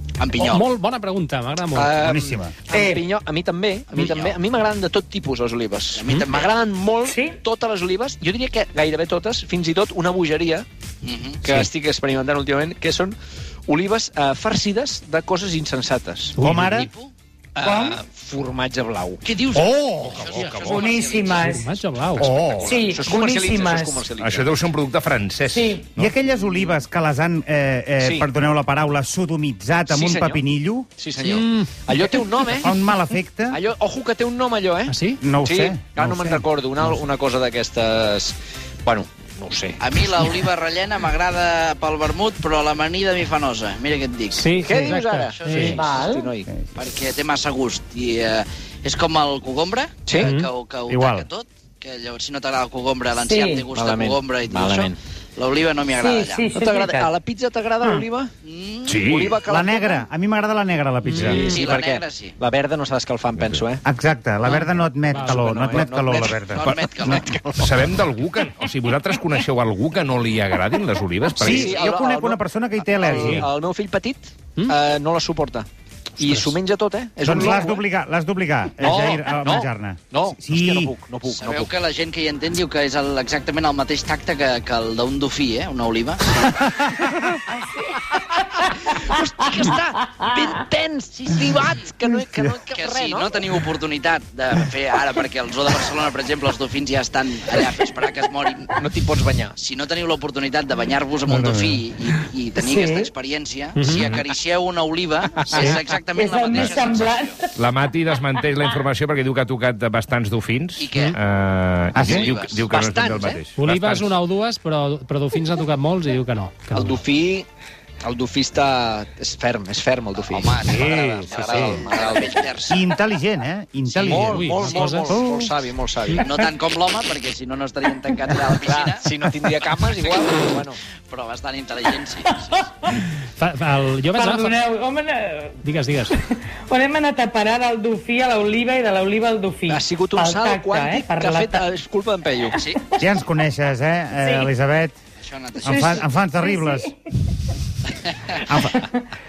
En oh, Pinyol. molt bona pregunta, m'agrada molt. Ah, Boníssima. Eh. Pinyol, a mi també, a mi també. A mi m'agraden de tot tipus les olives. A mi també. M'agraden molt sí? Sí? totes les olives. Jo diria que gairebé totes, fins i tot una bogeria Mhm. que sí. estic experimentant últimament, que són olives eh, farcides de coses insensates. Eh, Com ara? Tipo? Com? Formatge blau. Què dius? Oh, Això sí, això és Boníssimes. Formatge blau. Oh! Sí, Això es comercialitza, això es boníssimes. comercialitza. Això deu ser un producte francès. Sí. I aquelles olives que les han, eh, eh, sí. Sí. perdoneu la paraula, sodomitzat amb Sí, un senyor. pepinillo, Sí, senyor. Mm. Allò té un nom, eh? fa un mal efecte. Allò, ojo que té un nom, allò, eh? Ah, sí? No ho sí, sé. Ara no, ho me'n sé. recordo. Una, una cosa d'aquestes... Bueno, no ho sé. A mi l'oliva rellena m'agrada pel vermut, però l'amanida m'hi fa nosa. Mira què et dic. Sí, Què dius exacte. ara? Sí. Va. Val. Hosti, noi. Perquè té massa gust. I eh, és com el cogombre, eh, Sí. Mm-hmm. que, que, ho- que ho Igual. taca tot. Que llavors, si no t'agrada el cogombre, l'enciam Sí. té gust de Malament. cogombre i tot Malament. això. L'oliva no m'hi agrada Sí, ja. sí, No sí, és t'agrada? veritat. A la pizza t'agrada l'oliva? Mm, Sí. Oliva que La negra. A mi m'agrada la negra, a la pizza. Sí, sí, Sí, sí, la perquè negra sí. la verda no s'ha d'escalfar, em penso, eh? Exacte, la verda no admet Va, calor, no no, admet no calor la admet- verda. no admet calor. Sabem d'algú que... O sigui, vosaltres coneixeu algú que no li agradin les olives? Sí, Sí, jo el- conec el- una persona que hi té El, al·lèrgia. el meu fill petit mm? eh, no la suporta. I s'ho menja tot, eh? És Doncs un l'has loco, eh? d'obligar, l'has d'obligar, eh, No, Jair, a no, menjar-ne. no, sí. hòstia, no puc, no puc, no Sabeu puc. que la gent que hi entén diu que és el, exactament el mateix tacte que, que el d'un dofí, eh? Una oliva. Hosti, que està ben tens, libat, que no, que no, que, Que res, si no? no teniu oportunitat de fer ara, perquè al Zoo de Barcelona, per exemple, els dofins ja estan allà fent esperar que es morin, No t'hi pots banyar. si no teniu l'oportunitat de banyar-vos amb un dofí i, i tenir Sí. aquesta experiència, Mhm. si acaricieu una oliva, és exactament És la el més mateixa sensació. semblant. La Mati desmenteix la informació perquè diu que ha tocat bastants dofins. I què? Uh, ah, sí? Diu, diu que no és ben Bastants, del mateix. Olives una o dues, però, però dofins n'ha tocat molts i diu que no. Que El no. dofí El dofista és ferm, és ferm el dofí. Home, sí, sí, sí. m'agrada el vell vers. I intel·ligent, eh? Intel·ligent. Molt, Ui, molt, unes molt, coses. molt, molt savi, molt savi. No tant com l'home, perquè si no, no estarien tancats allà a la Clar, piscina. si no tindria cames, igual, però bueno. Però bastant intel·ligent, sí. sí. Fa, fa, el, jo vaig anar... Perdoneu, on, eh, Fa... Digues, digues. on hem anat a parar del dofí a l'oliva i de l'oliva al dofí? Ha sigut un Pel salt tacte, eh, quàntic per que ha la fet... ta- És culpa d'en Peyu. Sí, Ja ens coneixes, eh, eh Sí. Elisabet? això ha anat així. Em, fan, em fan terribles. Em fa...